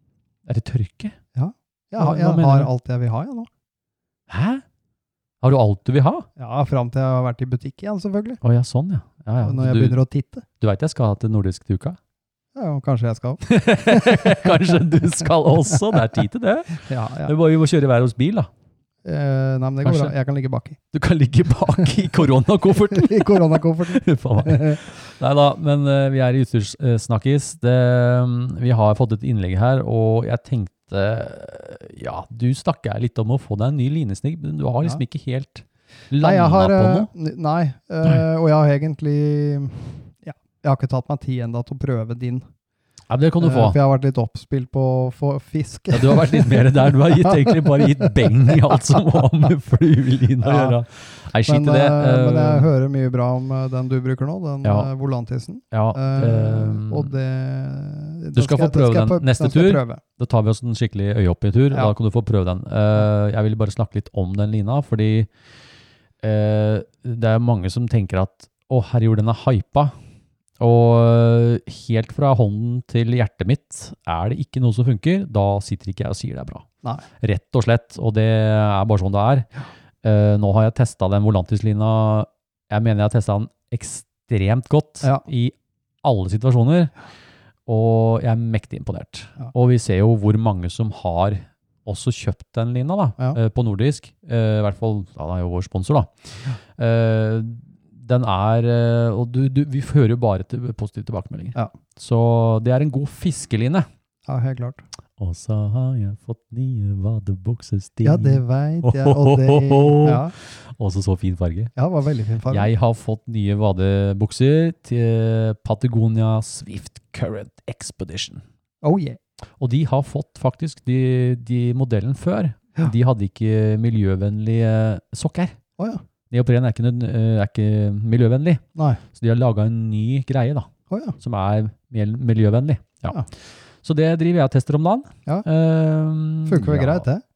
Er det tørke? Jeg, Hva- har- hva jeg mener har du? alt jeg vil ha, jeg nå. Hæ? Har du alt du vil ha? Ja, Fram til jeg har vært i butikk igjen, selvfølgelig. Å ja, sånn ja. ja, ja. Når jeg du begynner å titte. du veit jeg skal til nordisk til uka? Ja, jo, kanskje jeg skal. Kanskje du skal også? Det er tid til det. Ja, ja. Vi må, vi må kjøre hver vår bil, da. Eh, nei, men det går Kanskje. bra. Jeg kan ligge baki. Du kan ligge bak i koronakofferten. I koronakofferten. Huff a meg. Nei da, men eh, vi er i utstyrssnakkis. Det, mm, Vi har fått et innlegg her, og jeg tenkte Ja, du snakker litt om å få deg en ny linesnigg, men du har liksom Ja. ikke helt Nei, jeg landa har på eh, noe. n- Nei. eh, Og jeg har egentlig ja, Jeg har ikke tatt meg tid ennå til å prøve din. Nei, men det kan du Eh, få. For jeg har vært litt oppspilt på å få fisk. Ja, du har vært litt mer der. Du har gitt, egentlig bare gitt beng i alt som har med fluelin å Ja. gjøre. Nei, skit i men, det. eh, men Eh, jeg hører mye bra om eh, den du bruker nå, den Ja. eh, volantisen. ja, Eh, eh, og det den du skal få jeg- prøve skal den jeg prø- neste skal tur. jeg prøve. Da tar vi oss en skikkelig øyeopptur, Ja. da kan du få prøve den. Eh, jeg ville bare snakke litt om den lina, fordi eh, det er mange som tenker at å herregud, den er hypa. Og eh, helt fra hånden til hjertet mitt er det ikke noe som funker, da sitter ikke jeg og sier det er bra. Nei. Rett og slett, og det er bare sånn det er. Eh, nå har jeg testa den Volantis-lina, jeg mener jeg har testa den ekstremt godt Ja. i alle situasjoner. Og jeg er mektig imponert. Ja. Og vi ser jo hvor mange som har også kjøpt den lina da, Ja. eh, på nordisk. Eh, I hvert fall, ja, den er jo vår sponsor da. Eh, den er, eh, og du, du, vi hører jo bare til positive tilbakemeldinger. Ja. Så det er en god fiskeline. Ja, helt klart. Og så har jeg fått nye vadebukser, Stig. Ja, det veit jeg. Og det ja, Også så fin farge. ja, det var veldig fin farge. Jeg har fått nye vadebukser til Patagonia Swift Current Expedition. Oh yeah. Og de har fått faktisk de, de modellen før. Ja. De hadde ikke miljøvennlige sokker. Å ja. Neopren er ikke, nød- eh, er ikke miljøvennlig, Nei. så de har laga en ny greie da, Å ja. som er mer miljøvennlig. Ja. Ja. Så det driver jeg og tester om dagen. Ja. Ehm, Funker vel ja. greit, det?